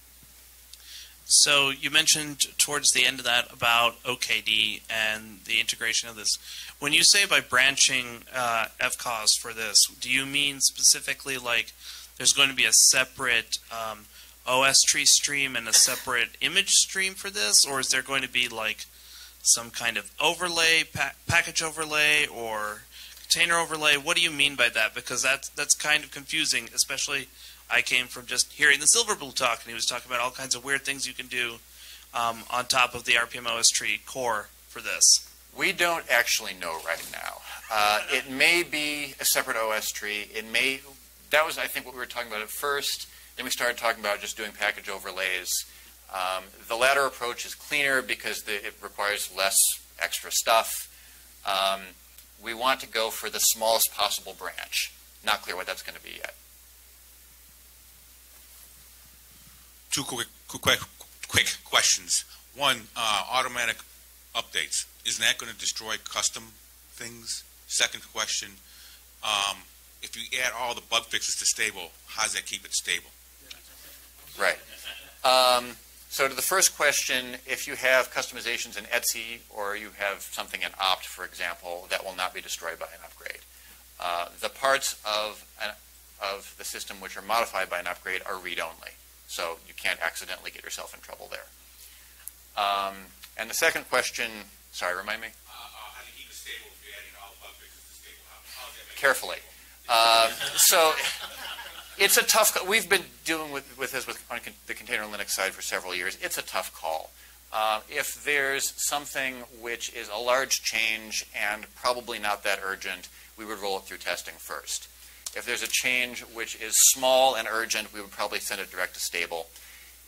So you mentioned towards the end of that about OKD and the integration of this. When you say by branching uh, FCOS for this, do you mean specifically like there's going to be a separate um, OSTree stream and a separate image stream for this, or is there going to be like some kind of overlay, pa package overlay, or container overlay? What do you mean by that? Because that's that's kind of confusing, especially I came from just hearing the Silverblue talk, and he was talking about all kinds of weird things you can do um, on top of the rpm-ostree core for this. We don't actually know right now. Uh, it may be a separate OSTree. It may. That was, I think, what we were talking about at first. Then we started talking about just doing package overlays. Um, the latter approach is cleaner because the, it requires less extra stuff. Um, we want to go for the smallest possible branch. Not clear what that's going to be yet. Two quick, quick, quick questions. One, uh, automatic updates. Isn't that going to destroy custom things? Second question, um, if you add all the bug fixes to stable, how does that keep it stable? Right. Um, so to the first question, if you have customizations in etc or you have something in opt, for example, that will not be destroyed by an upgrade. Uh, the parts of, an, of the system which are modified by an upgrade are read-only. So you can't accidentally get yourself in trouble there. Um, and the second question, sorry, remind me? Uh, uh, how do you keep it stable if you're adding all bug fixes to stable? How, how Carefully. Uh, so it's a tough. We've been dealing with, with this with, on the container Linux side for several years. It's a tough call. Uh, if there's something which is a large change and probably not that urgent, we would roll it through testing first. If there's a change which is small and urgent, we would probably send it direct to stable.